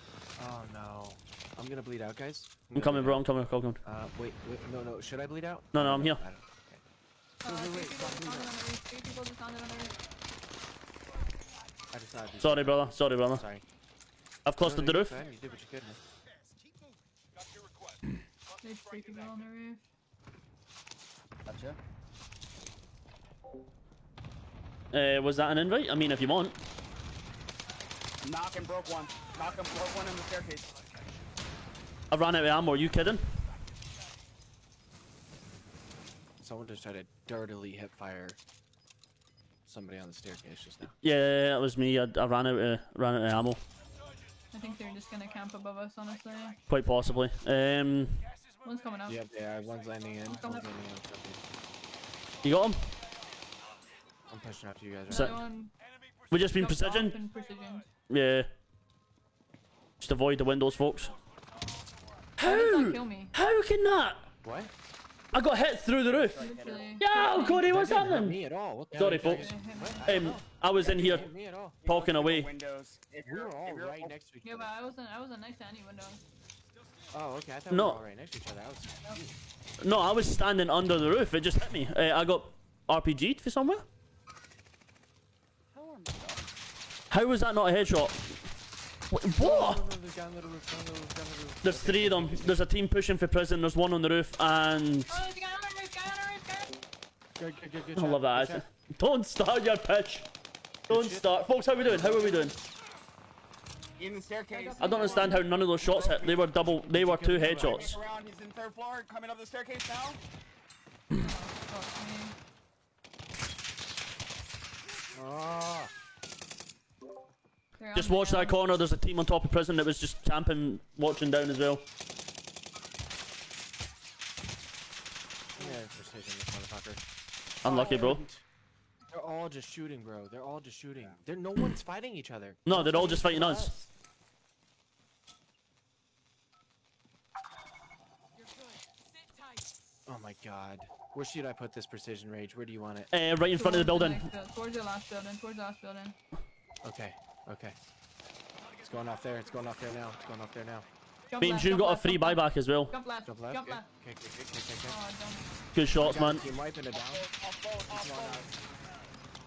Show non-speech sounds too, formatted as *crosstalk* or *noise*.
Oh no. I'm gonna bleed out, guys. I'm gonna coming, bro. I'm coming. I'm coming. Uh, wait, wait, no, no. Should I bleed out? No, no, I'm here. I don't- okay. Uh, wait, three wait, people fuck just me, landed bro. on the roof. Three people just landed on the roof. I just thought I'd do Sorry, brother. Sorry, brother. Sorry. I've clustered the No, no, roof. you're fine. You did what you could. man. Got your request. There's three people on the roof. Gotcha. Uh, was that an invite? I mean, if you want. Knock and broke one. Knock and broke one in the staircase. I ran out of ammo. Are you kidding? Someone just tried to dirtily hip fire somebody on the staircase just now. Yeah, that was me. I, I ran out of ran out of ammo. I think they're just gonna camp above us, honestly. Quite possibly. Um, One's coming up. Yep, yeah, one's landing in. One's coming landing in. You got him. I'm pushing out to you guys. So- Right? Another one We just been precision. Yeah. Just avoid the windows, folks. How did How? that kill me? How can that? What? I got hit through the roof. Literally. Yo, Cody, what's That didn't happening? me at all. What Sorry, hell are you folks. talking- Hit me. What? I Um. I was in here didn't hit me at all. You know, talking away. We were all right next to each Yeah, but. I wasn't. I wasn't next to any window. Oh, okay. I thought we No. were all right next to each other. I was. No, I was standing under the roof. It just hit me. Uh, I got RPG'd for somewhere? How was that not a headshot? Wh- What? There's guy on the roof, on the roof, on the roof. There's three of them. There's a team pushing for prison. There's one on the roof, and Oh, there's a guy on the roof, guy on the roof, guy on the roof. Good, good, good, good I love that. good. Don't start your pitch. Don't shit. start, folks. How are we doing? How are we doing? In the staircase. I don't understand how none of those shots hit. They were double. They were two headshots. around, he's in third floor, coming up the staircase now. Fuck *clears throat* me. Ah, They're Just watch that corner. There's a team on top of prison that was just camping, watching down as well. yeah, precision, this motherfucker. Unlucky, bro. They're all just shooting, bro. They're all just shooting. They're no one's fighting each other. No, they're all just fighting us. Oh my god. Where should I put this precision rage? Where do you want it? Uh, right in front of the building. next Towards the last building, towards the last building. Okay, okay. It's going off there. It's going off there now. It's going off there now. Jump Beams, left, you jump got a free jump left, buyback as well. Jump left, Jump left. jump left. Okay, okay, okay, okay, okay. Oh. Good shots, Got man. Team wiping it down. Off boat, off boat.